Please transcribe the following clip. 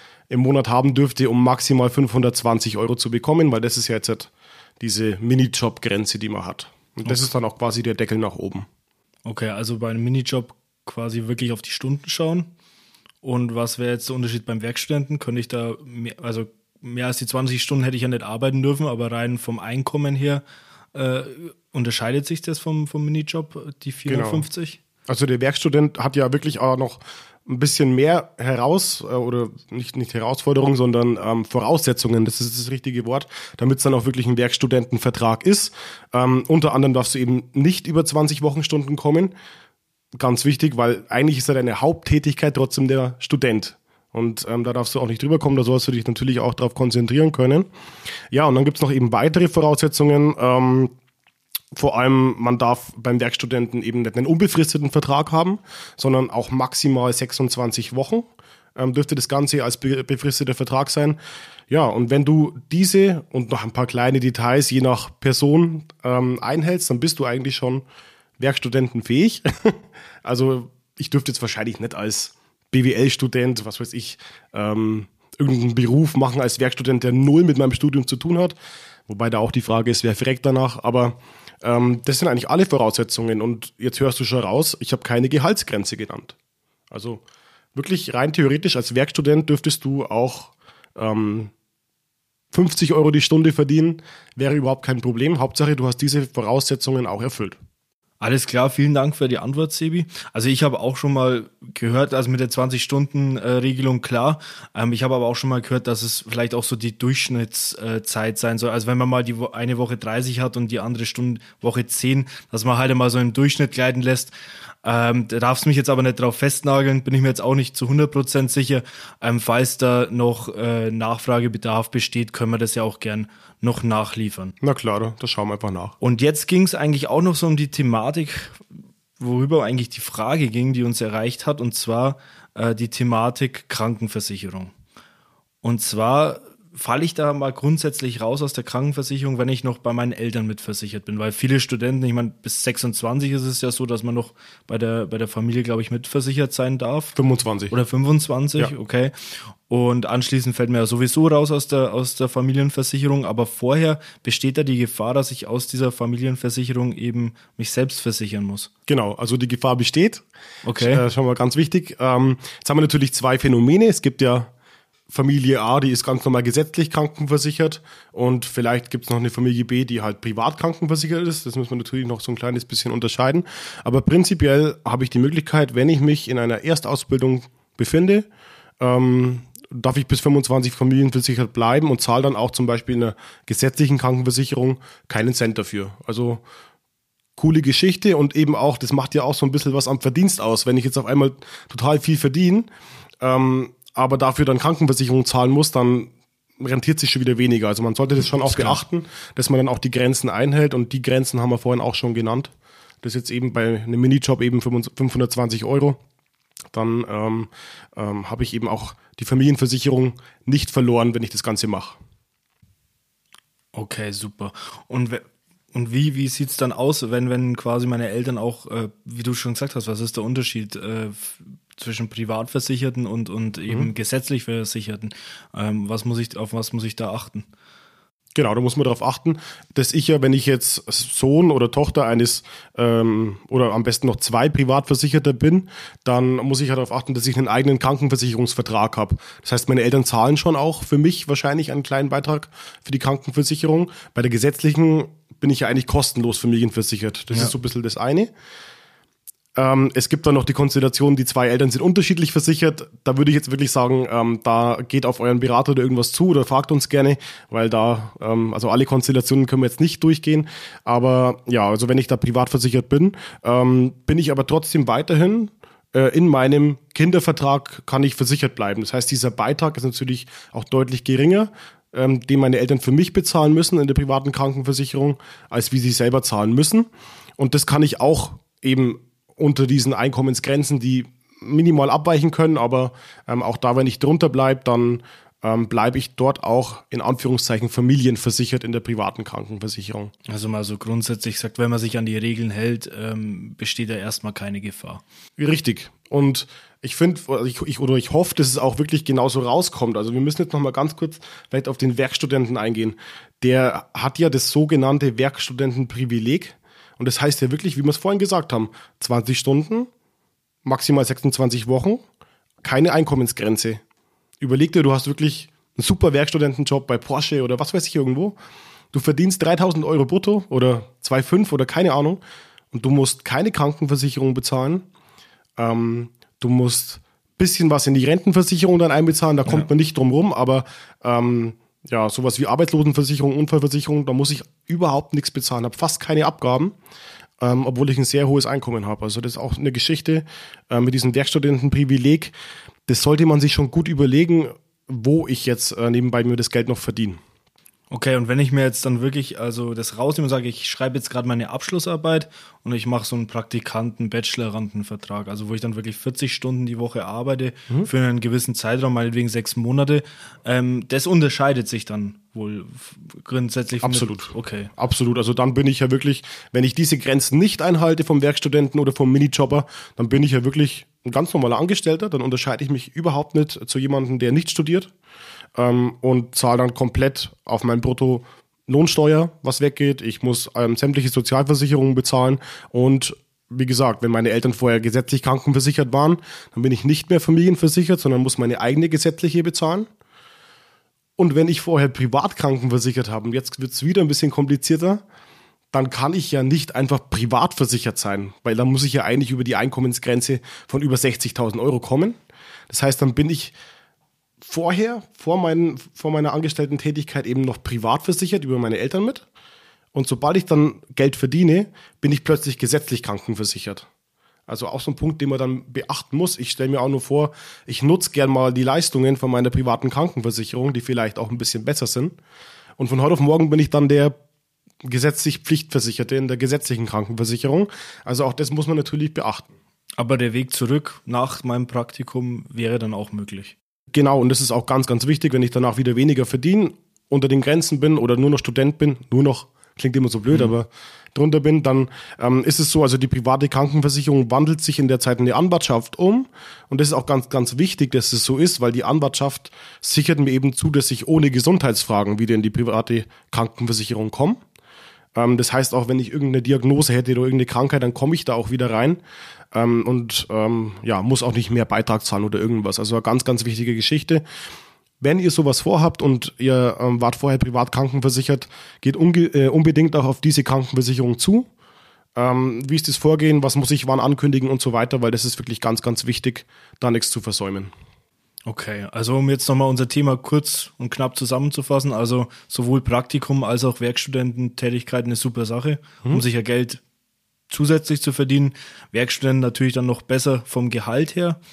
im Monat haben dürfte, um maximal 520 Euro zu bekommen, weil das ist ja jetzt diese Minijob-Grenze, die man hat. Und das ist dann auch quasi der Deckel nach oben. Okay, also bei einem Minijob quasi wirklich auf die Stunden schauen. Und was wäre jetzt der Unterschied beim Werkstudenten? Könnte ich da, mehr, also mehr als die 20 Stunden hätte ich ja nicht arbeiten dürfen, aber rein vom Einkommen her äh, unterscheidet sich das vom, vom Minijob, die 450? Genau. Also der Werkstudent hat ja wirklich auch noch ein bisschen mehr heraus äh, oder nicht nicht Herausforderungen, sondern ähm, Voraussetzungen, das ist das richtige Wort, damit es dann auch wirklich ein Werkstudentenvertrag ist. Ähm, unter anderem darfst du eben nicht über 20 Wochenstunden kommen. Ganz wichtig, weil eigentlich ist ja deine Haupttätigkeit trotzdem der Student. Und ähm, da darfst du auch nicht drüber kommen, da sollst du dich natürlich auch darauf konzentrieren können. Ja, und dann gibt's noch eben weitere Voraussetzungen. Ähm, vor allem, man darf beim Werkstudenten eben nicht einen unbefristeten Vertrag haben, sondern auch maximal 26 Wochen ähm, dürfte das Ganze als be befristeter Vertrag sein. Ja, und wenn du diese und noch ein paar kleine Details je nach Person ähm, einhältst, dann bist du eigentlich schon werkstudentenfähig. also ich dürfte jetzt wahrscheinlich nicht als BWL-Student, was weiß ich, ähm, irgendeinen Beruf machen als Werkstudent, der null mit meinem Studium zu tun hat. Wobei da auch die Frage ist, wer fragt danach. Aber ähm, das sind eigentlich alle Voraussetzungen. Und jetzt hörst du schon raus, ich habe keine Gehaltsgrenze genannt. Also wirklich rein theoretisch als Werkstudent dürftest du auch ähm, 50 Euro die Stunde verdienen, wäre überhaupt kein Problem. Hauptsache, du hast diese Voraussetzungen auch erfüllt. Alles klar, vielen Dank für die Antwort, Sebi. Also ich habe auch schon mal gehört, also mit der 20-Stunden-Regelung klar. Ähm, ich habe aber auch schon mal gehört, dass es vielleicht auch so die Durchschnittszeit sein soll. Also wenn man mal die eine Woche 30 hat und die andere Stunde Woche 10, dass man halt mal so im Durchschnitt gleiten lässt. Ähm, da darfst mich jetzt aber nicht drauf festnageln, bin ich mir jetzt auch nicht zu 100% sicher. Ähm, falls da noch äh, Nachfragebedarf besteht, können wir das ja auch gern noch nachliefern. Na klar, das schauen wir einfach nach. Und jetzt ging es eigentlich auch noch so um die Thematik, worüber eigentlich die Frage ging, die uns erreicht hat, und zwar äh, die Thematik Krankenversicherung. Und zwar falle ich da mal grundsätzlich raus aus der Krankenversicherung, wenn ich noch bei meinen Eltern mitversichert bin? Weil viele Studenten, ich meine, bis 26 ist es ja so, dass man noch bei der, bei der Familie, glaube ich, mitversichert sein darf. 25. Oder 25, ja. okay. Und anschließend fällt mir ja sowieso raus aus der, aus der Familienversicherung. Aber vorher besteht da die Gefahr, dass ich aus dieser Familienversicherung eben mich selbst versichern muss. Genau, also die Gefahr besteht. Okay. Äh, schon mal ganz wichtig. Ähm, jetzt haben wir natürlich zwei Phänomene. Es gibt ja Familie A, die ist ganz normal gesetzlich krankenversichert und vielleicht gibt es noch eine Familie B, die halt privat krankenversichert ist. Das muss man natürlich noch so ein kleines bisschen unterscheiden. Aber prinzipiell habe ich die Möglichkeit, wenn ich mich in einer Erstausbildung befinde, ähm, darf ich bis 25 familienversichert bleiben und zahle dann auch zum Beispiel in einer gesetzlichen Krankenversicherung keinen Cent dafür. Also coole Geschichte und eben auch, das macht ja auch so ein bisschen was am Verdienst aus. Wenn ich jetzt auf einmal total viel verdiene, ähm, aber dafür dann Krankenversicherung zahlen muss, dann rentiert sich schon wieder weniger. Also man sollte das schon auch beachten, dass man dann auch die Grenzen einhält und die Grenzen haben wir vorhin auch schon genannt. Das ist jetzt eben bei einem Minijob eben 520 Euro. Dann ähm, ähm, habe ich eben auch die Familienversicherung nicht verloren, wenn ich das Ganze mache. Okay, super. Und und wie, wie sieht es dann aus, wenn, wenn quasi meine Eltern auch, äh, wie du schon gesagt hast, was ist der Unterschied äh, zwischen Privatversicherten und, und eben mhm. gesetzlich Versicherten? Ähm, was muss ich, auf was muss ich da achten? Genau, da muss man darauf achten, dass ich ja, wenn ich jetzt Sohn oder Tochter eines ähm, oder am besten noch zwei Privatversicherter bin, dann muss ich ja darauf achten, dass ich einen eigenen Krankenversicherungsvertrag habe. Das heißt, meine Eltern zahlen schon auch für mich wahrscheinlich einen kleinen Beitrag für die Krankenversicherung. Bei der gesetzlichen bin ich ja eigentlich kostenlos familienversichert. Das ja. ist so ein bisschen das eine. Ähm, es gibt dann noch die Konstellation, die zwei Eltern sind unterschiedlich versichert. Da würde ich jetzt wirklich sagen, ähm, da geht auf euren Berater oder irgendwas zu oder fragt uns gerne, weil da, ähm, also alle Konstellationen können wir jetzt nicht durchgehen. Aber ja, also wenn ich da privat versichert bin, ähm, bin ich aber trotzdem weiterhin äh, in meinem Kindervertrag kann ich versichert bleiben. Das heißt, dieser Beitrag ist natürlich auch deutlich geringer, ähm, den meine Eltern für mich bezahlen müssen in der privaten Krankenversicherung, als wie sie selber zahlen müssen. Und das kann ich auch eben unter diesen Einkommensgrenzen, die minimal abweichen können, aber ähm, auch da, wenn ich drunter bleibe, dann ähm, bleibe ich dort auch in Anführungszeichen familienversichert in der privaten Krankenversicherung. Also mal so grundsätzlich sagt, wenn man sich an die Regeln hält, ähm, besteht da erstmal keine Gefahr. Richtig. Und ich finde, ich, ich, oder ich hoffe, dass es auch wirklich genauso rauskommt. Also wir müssen jetzt nochmal ganz kurz vielleicht auf den Werkstudenten eingehen. Der hat ja das sogenannte Werkstudentenprivileg. Und das heißt ja wirklich, wie wir es vorhin gesagt haben, 20 Stunden, maximal 26 Wochen, keine Einkommensgrenze. Überleg dir, du hast wirklich einen super Werkstudentenjob bei Porsche oder was weiß ich irgendwo. Du verdienst 3000 Euro brutto oder 2,5 oder keine Ahnung und du musst keine Krankenversicherung bezahlen. Ähm, du musst bisschen was in die Rentenversicherung dann einbezahlen, da kommt ja. man nicht drum rum, aber ähm, ja, sowas wie Arbeitslosenversicherung, Unfallversicherung, da muss ich überhaupt nichts bezahlen, habe fast keine Abgaben, ähm, obwohl ich ein sehr hohes Einkommen habe. Also das ist auch eine Geschichte äh, mit diesem Werkstudentenprivileg. Das sollte man sich schon gut überlegen, wo ich jetzt äh, nebenbei mir das Geld noch verdiene. Okay, und wenn ich mir jetzt dann wirklich also das rausnehme und sage, ich schreibe jetzt gerade meine Abschlussarbeit und ich mache so einen Praktikanten, Bachelorandenvertrag, also wo ich dann wirklich 40 Stunden die Woche arbeite mhm. für einen gewissen Zeitraum, meinetwegen sechs Monate, ähm, das unterscheidet sich dann wohl grundsätzlich. Absolut. Okay. Absolut. Also dann bin ich ja wirklich, wenn ich diese Grenzen nicht einhalte vom Werkstudenten oder vom Minijobber, dann bin ich ja wirklich ein ganz normaler Angestellter, dann unterscheide ich mich überhaupt nicht zu jemandem, der nicht studiert ähm, und zahle dann komplett auf mein Brutto Lohnsteuer, was weggeht. Ich muss ähm, sämtliche Sozialversicherungen bezahlen und wie gesagt, wenn meine Eltern vorher gesetzlich krankenversichert waren, dann bin ich nicht mehr familienversichert, sondern muss meine eigene gesetzliche bezahlen. Und wenn ich vorher privat krankenversichert habe, und jetzt wird es wieder ein bisschen komplizierter, dann kann ich ja nicht einfach privat versichert sein, weil dann muss ich ja eigentlich über die Einkommensgrenze von über 60.000 Euro kommen. Das heißt, dann bin ich vorher, vor, meinen, vor meiner Angestellten-Tätigkeit eben noch privat versichert über meine Eltern mit. Und sobald ich dann Geld verdiene, bin ich plötzlich gesetzlich krankenversichert. Also auch so ein Punkt, den man dann beachten muss. Ich stelle mir auch nur vor, ich nutze gern mal die Leistungen von meiner privaten Krankenversicherung, die vielleicht auch ein bisschen besser sind. Und von heute auf morgen bin ich dann der gesetzlich Pflichtversicherte in der gesetzlichen Krankenversicherung. Also auch das muss man natürlich beachten. Aber der Weg zurück nach meinem Praktikum wäre dann auch möglich. Genau, und das ist auch ganz, ganz wichtig, wenn ich danach wieder weniger verdiene, unter den Grenzen bin oder nur noch Student bin, nur noch, klingt immer so blöd, mhm. aber drunter bin, dann ähm, ist es so, also die private Krankenversicherung wandelt sich in der Zeit in die Anwartschaft um. Und das ist auch ganz, ganz wichtig, dass es so ist, weil die Anwartschaft sichert mir eben zu, dass ich ohne Gesundheitsfragen wieder in die private Krankenversicherung komme. Ähm, das heißt, auch wenn ich irgendeine Diagnose hätte oder irgendeine Krankheit, dann komme ich da auch wieder rein. Ähm, und ähm, ja, muss auch nicht mehr Beitrag zahlen oder irgendwas. Also eine ganz, ganz wichtige Geschichte. Wenn ihr sowas vorhabt und ihr wart vorher privat krankenversichert, geht äh, unbedingt auch auf diese Krankenversicherung zu. Ähm, wie ist das Vorgehen? Was muss ich wann ankündigen und so weiter? Weil das ist wirklich ganz, ganz wichtig, da nichts zu versäumen. Okay, also um jetzt nochmal unser Thema kurz und knapp zusammenzufassen, also sowohl Praktikum als auch Werkstudententätigkeit eine super Sache, mhm. um sich ja Geld zusätzlich zu verdienen. Werkstudenten natürlich dann noch besser vom Gehalt her.